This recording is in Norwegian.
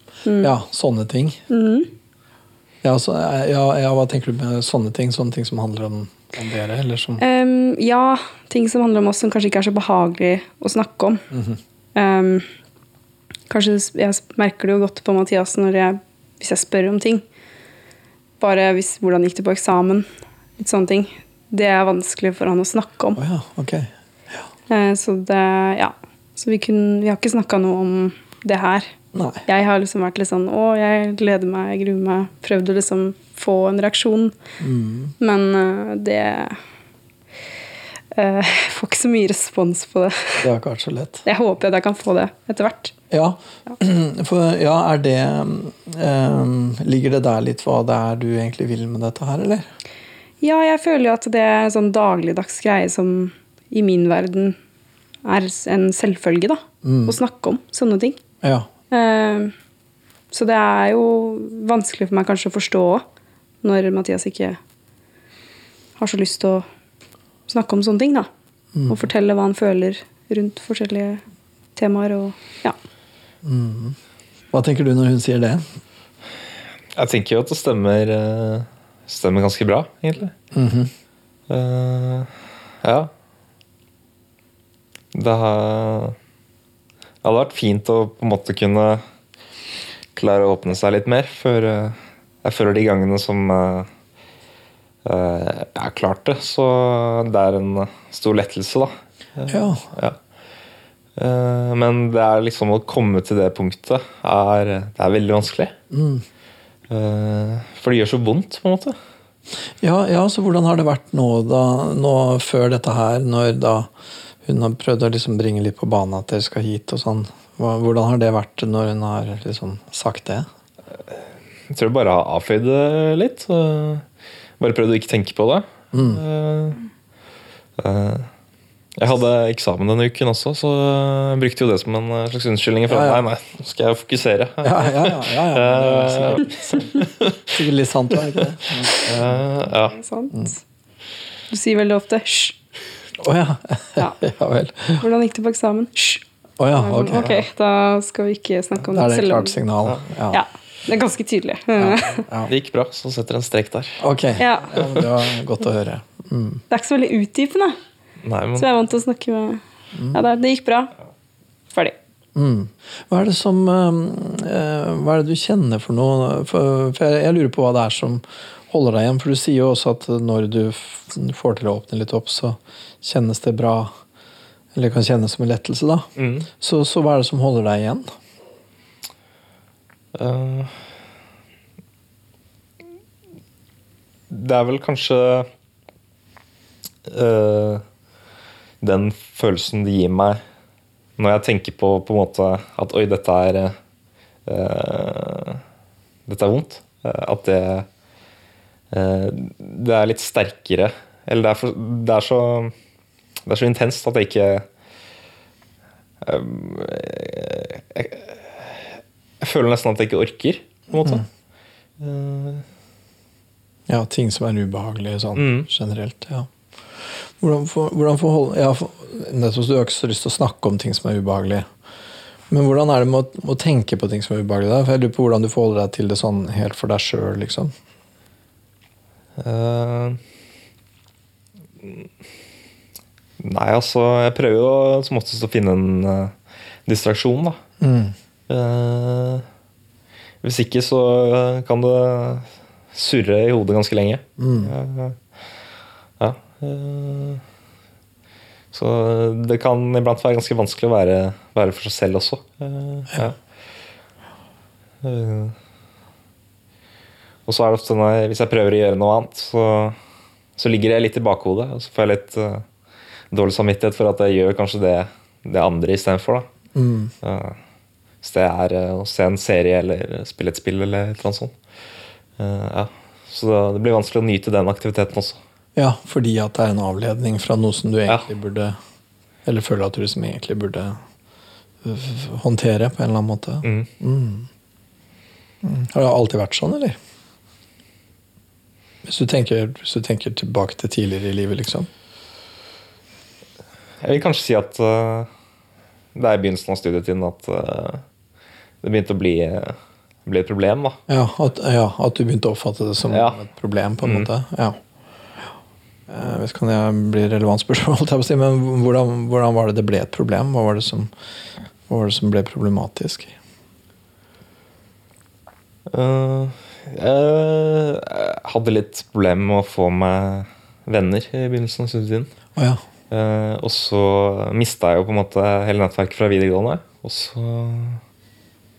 Ja, sånne ting. Mhm. Ja, så, ja, ja, hva tenker du med sånne ting? Sånne ting som handler om, om dere, eller som um, ja, ting som handler om oss som kanskje ikke er så behagelig å snakke om. Em, kanskje Jeg merker det jo godt på Mathias når jeg, hvis jeg spør om ting. Bare hvis, hvordan gikk det på eksamen? Litt sånne ting. Det er vanskelig for han å snakke om. Oh, ja, ok. Eh, så det Ja. Så vi, kunne, vi har ikke snakka noe om det her. Nei. Jeg har liksom vært litt sånn Å, jeg gleder meg, jeg gruer meg. Prøvd å liksom få en reaksjon. Mm. Men uh, det uh, Får ikke så mye respons på det. Det har ikke vært så lett. Jeg håper at jeg kan få det etter hvert. Ja, for ja, er det um, Ligger det der litt hva det er du egentlig vil med dette her, eller? Ja, jeg føler jo at det er en sånn dagligdags greie som i min verden er en selvfølge, da. Å snakke om sånne ting. Ja. Eh, så det er jo vanskelig for meg kanskje å forstå òg, når Mathias ikke har så lyst til å snakke om sånne ting, da. Og fortelle hva han føler rundt forskjellige temaer og ja. Hva tenker du når hun sier det? Jeg tenker jo at det stemmer, eh, stemmer ganske bra, egentlig. Mm -hmm. uh, Ja. Det har Det hadde vært fint å på en måte kunne klare å åpne seg litt mer før eh, jeg føler de gangene som eh, eh, jeg har klart det, så det er en stor lettelse, da. Ja. Ja. Men det er liksom å komme til det punktet er, det er veldig vanskelig. Mm. For det gjør så vondt, på en måte. Ja, ja, så hvordan har det vært nå, da, nå før dette her, når da hun har prøvd å liksom bringe litt på banen at dere skal hit og sånn? Hvordan har det vært når hun har liksom sagt det? Jeg tror jeg bare har avføyd det litt. Bare prøvd å ikke tenke på det. Eh, eh, Jeg hadde eksamen denne uken også, så jeg brukte jo det som en eh, slags unnskyldning. For Ja, ja. nei, nei, nå skal jeg fokusere. Ja, ja, ja. ja, ja. Det er sikkert, sikkert litt sant, var det ikke det? Ja. ja. Sant? Du sier veldig ofte 'hysj'. Å ja. Ja. ja vel. Hvordan gikk det på eksamen? Hysj. Oh, ja, ok. ok, da skal vi ikke snakke om Da er det. det et klart signal. Ja. Ja, det er ganske tydelig. Det gikk bra, så setter en strek der. Ok, Ja. ja, det var godt å høre. Mm. Det er ikke så veldig utdypende, Nei, men så jeg er vant til å snakke med Ja, det, det gikk bra. Ferdig. Mm. Hva er det som eh, Hva er det du kjenner for noe? For, for jeg, jeg lurer på hva det er som holder deg igjen. For du sier jo også at når du får til å åpne litt opp, så kjennes det bra. Eller kan kjennes som en lettelse, da. mm. Så, så hva er det som holder deg igjen? Uh, Det er vel kanskje uh, den følelsen det gir meg når jeg tenker på på en måte at oi, dette er uh, Dette er vondt. At det Det er litt sterkere Eller det er, for, det er så Det er så intenst at jeg ikke eh, jeg, jeg føler nesten at jeg ikke orker, på en måte. Eh, Ja, ting som er ubehagelige sånn Mm. generelt. ja. Hvordan for, hvordan får ja, for, nettopp, Du har ikke så lyst til å snakke om ting som er ubehagelige. Men hvordan er det med å, å tenke på ting som er ubehagelige? da? For jeg lurer på hvordan du forholder deg til det sånn helt for deg sjøl, liksom. Eh, Nei, altså Jeg prøver jo som oftest å finne en uh, distraksjon, da. Mm. Uh, hvis ikke så kan det surre i hodet ganske lenge. Eh, ja. så det kan iblant være ganske vanskelig å være, være for seg selv også. Ja. Og så er det ofte når hvis jeg prøver å gjøre noe annet, så, så ligger det litt i bakhodet. Og så får jeg litt uh, dårlig samvittighet for at jeg gjør kanskje det, det andre istedenfor. Mm. Uh, hvis det er uh, å se en serie eller spille et spill eller annet sånt. Uh, ja. Så det, det blir vanskelig å nyte den aktiviteten også. Ja, fordi at det er en avledning fra noe som du Ja. egentlig burde Eller føler at du liksom egentlig burde håndtere på en eller annen måte. Mm. Mm. Har det alltid vært sånn, eller? Hvis du tenker, hvis du tenker tilbake til tidligere i livet, liksom. Jeg vil kanskje si at uh, det er i begynnelsen av studietiden at uh, det begynte å bli, bli et problem. da. Ja at, ja, at du begynte å oppfatte det som Ja. et problem, på en Mm. måte. Ja. Eh, Jeg vet ikke om det blir relevant spørsmål, men hvordan, hvordan var det det ble et problem? Hva var det som, var det som ble problematisk? Eh, jeg hadde litt problemer med å få meg venner i begynnelsen av studietiden. Oh, ja. Eh, og så mista jeg jo på en måte hele nettverket fra videregående. Og så